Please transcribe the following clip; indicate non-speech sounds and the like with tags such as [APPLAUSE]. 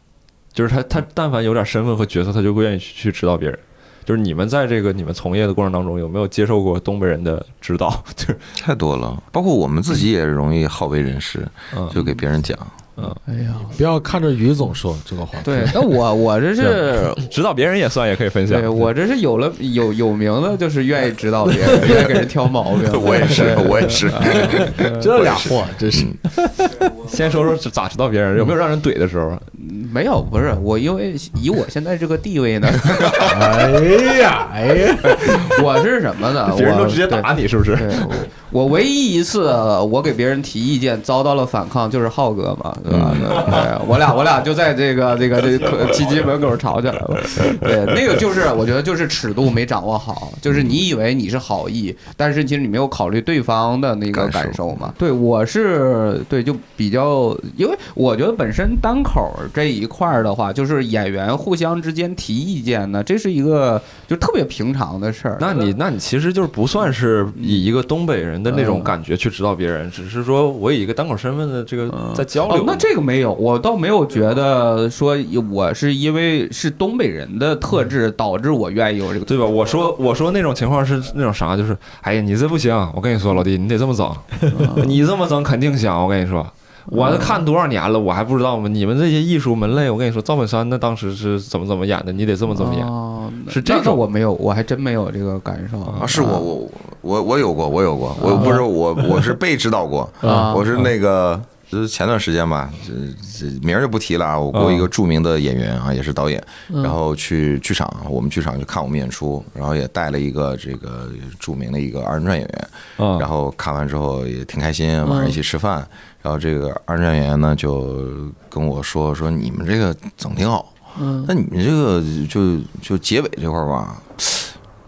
就是他他但凡有点身份和角色，他就会愿意去去指导别人。就是你们在这个你们从业的过程当中，有没有接受过东北人的指导？[LAUGHS] 就是太多了，包括我们自己也容易好为人师，嗯就给别人讲。哎呀，不要看着于总说这个话。对，那我我这是 [LAUGHS] 指导别人也算，也可以分享对。我这是有了有有名的，就是愿意指导别人，[LAUGHS] 愿意给人挑毛病。[LAUGHS] 我也是，我也是。这俩货真是先说说咋指导别人，有没有让人怼的时候？啊没有，不是我，因为以我现在这个地位呢，哎呀，哎呀，我是什么呢？别人都直接打你，是不是？我唯一一次我给别人提意见遭到了反抗，就是浩哥嘛，对吧？对，我俩我俩就在这个 [LAUGHS] 这个这个基金门口吵起来了。[LAUGHS] 对，那个就是我觉得就是尺度没掌握好，就是你以为你是好意，但是其实你没有考虑对方的那个感受感受嘛。对，我是对就比较，因为我觉得本身单口这一块儿的话，就是演员互相之间提意见呢，这是一个就特别平常的事儿。那你那你其实就是不算是以一个东北人的那种感觉去指导别人，只是说我以一个单口身份的这个在交流。这个没有，我倒没有觉得说我是因为是东北人的特质导致我愿意有这个，对吧？我说我说那种情况是那种啥，就是哎呀，你这不行，我跟你说，老弟，你得这么整，[LAUGHS] 你这么整肯定行，我跟你说。我都看多少年了，我还不知道吗？你们这些艺术门类，我跟你说，赵本山那当时是怎么怎么演的，你得这么怎么演，是这个我没有，我还真没有这个感受啊。是我我我我有过，我有过，我不是我我是被指导过，我是那个。就是前段时间吧，这这名儿就不提了啊。我国一个著名的演员啊，也是导演，然后去剧场，我们剧场去看我们演出，然后也带了一个这个著名的一个二人转演员，然后看完之后也挺开心，晚上一起吃饭。然后这个二人转演员呢就跟我说说你们这个整挺好，那你们这个就就结尾这块儿吧，